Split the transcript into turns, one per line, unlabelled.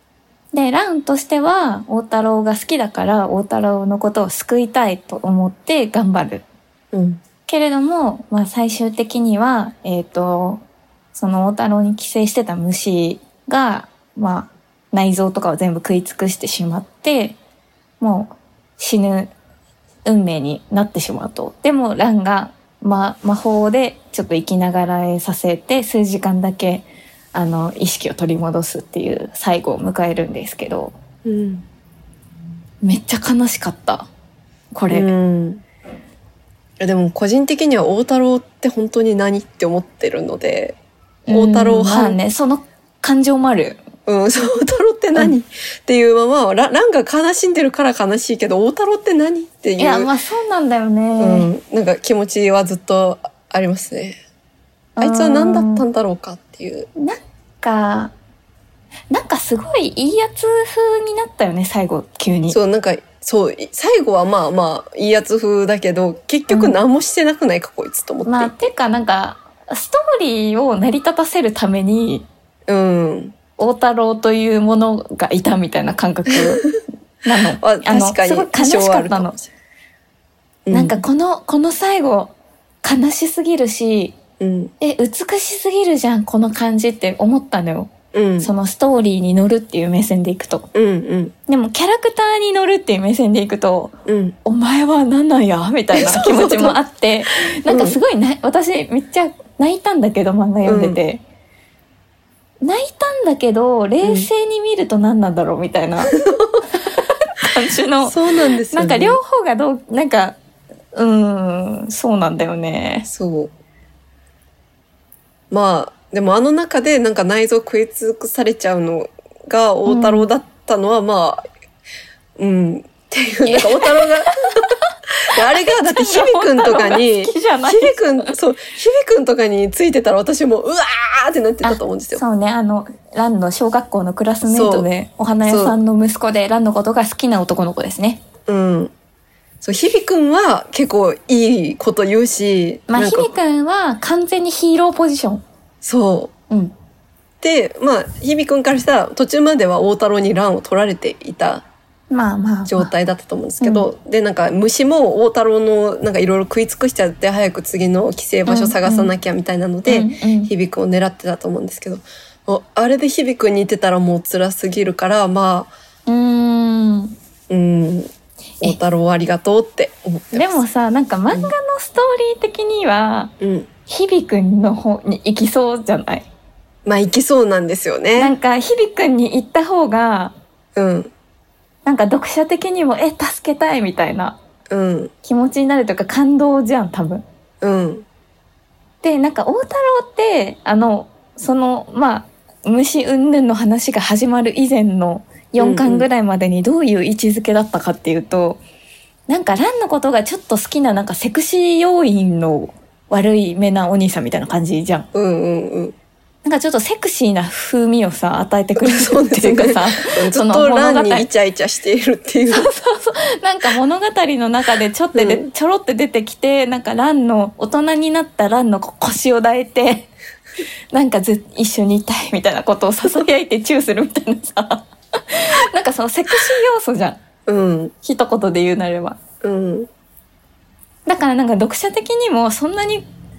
で、ランとしては、大太郎が好きだから、大太郎のことを救いたいと思って頑張る。
うん
けれども、まあ最終的には、えっ、と、その大太郎に寄生してた虫が、まあ、内臓とかを全部食い尽くしてしまって、もう死ぬ運命になってしまうと。でも、ランが、ま、魔法でちょっと生きながらえさせて、数時間だけ、あの、意識を取り戻すっていう最後を迎えるんですけど、
うん。
めっちゃ悲しかった。これ。
うん。でも個人的には大太郎って本当に何って思ってるので、大太郎
うん
は
まあね、その感情もある。
うん、そう大太郎って何、
う
っていうまま、ラランが悲しんでるから悲しいけど、大太郎って何っていう。
いや、まあそうなんだよ
う
ね。
ん、なんか気持ちはずっとありますね。あいつは何だったんだろうかっていう。
なんか、なんかすごいいいやつ風になったよね、最後、急に。
そう、なんか、そう、い最後はまあまあ、いいやつ風だけど、結局何もしてなくないか、こいつと思って。
まあ、てかなんか、ストーリーを成り立たせるために、
うん。
大太郎というものがいたみたいな感覚な の。
あ
あの
確か
すごい
に、
悲しかったの。
しれな。
ないんかこの、この最後、悲しすぎるし、
うん、
え、美しすぎるじゃん、この感じって思ったのよ。
うん、うん、
そのストーリーに乗るっていう目線でいくと。
うん、うん、
でもキャラクターに乗るっていう目線でいくと、
うん、
お前は何なんやみ たいな気持ちもあって、なんかすごいな、私めっちゃ泣いたんだけど漫画読んでて。泣いたんだけど、冷静に見ると何なんだろうみたいな 感じの、
そうなんですよ、
なん
ね。
か両方がどう、なんか、うーん、そうなんだよね。
そう。まあ、でもあの中でなんか内臓食い尽くされちゃうのが大太郎だったのはまあ、うん、っていう、なんか大太郎が、で あれが、だって、ひびくんとかに、
好
ひ
きじ ゃない
びくん、そう、ひびくんとかについてたら私も、うわーってなってたと思うんですよ。
そうね、あの、ランの小学校のクラスメートで、お花屋さんの息子で、ランのことが好きな男の子ですね。
うん。そう、ひびくんは結構いいこと言うし、
まあ、
なん
ひ
か
びくんは完全にヒーローポジション。
そう。
うん。
で、まあ、ひびくんからしたら途中までは大太郎に乱を取られていた
まあまあまあ。
状態だったと思うんですけど、でなんか虫も大太郎のなんかいろいろ食い尽くしちゃって早く次の帰省場所探さなきゃみたいなので、
うんうん
響くんを狙ってたと思うんですけどおあれで響くん似てたらもう辛すぎるからまあ
うーん。
うん大太郎ありがとうって思って
で
ます。
もさ、なんか漫画のストーリー的には、
うん
ひびくんの方に行きそうじゃない
まあいきそうなんですよ
な
ね。
んか、ひびくんに行った方が、
うん
なんか読者的にも、え、助けたいみたいな
うん
気持ちになるというか感動じゃん、多分。
うん
でなんか大太郎ってあのそのまあ虫云々の話が始まる以前の4
うんう
巻
ん
ぐらいまでにどういう位置づけだったかっていうと、なんか蘭のことがちょっと好きななんかセクシー要因の悪い目なお兄さんみたいな感じじゃん。
うんうんうん
なんかちょっとセクシーな風味をさ与えてくれる
そう
っ
で
て
す
い
ね
うかさ、
ず
そ
っ
の
と
物語
乱にイチャイチャしているっていう。
なんか物語の中でちょっとで、
うん
ちょろって出てきてなんか蘭の大人になった蘭の腰を抱いて なんかず一緒にいたいみたいなことをささやいてチューするみたいなさ なんかそのセクシー要素じゃん
うん
一言で言うなれば
うん
だからなんか読者的にもそんなに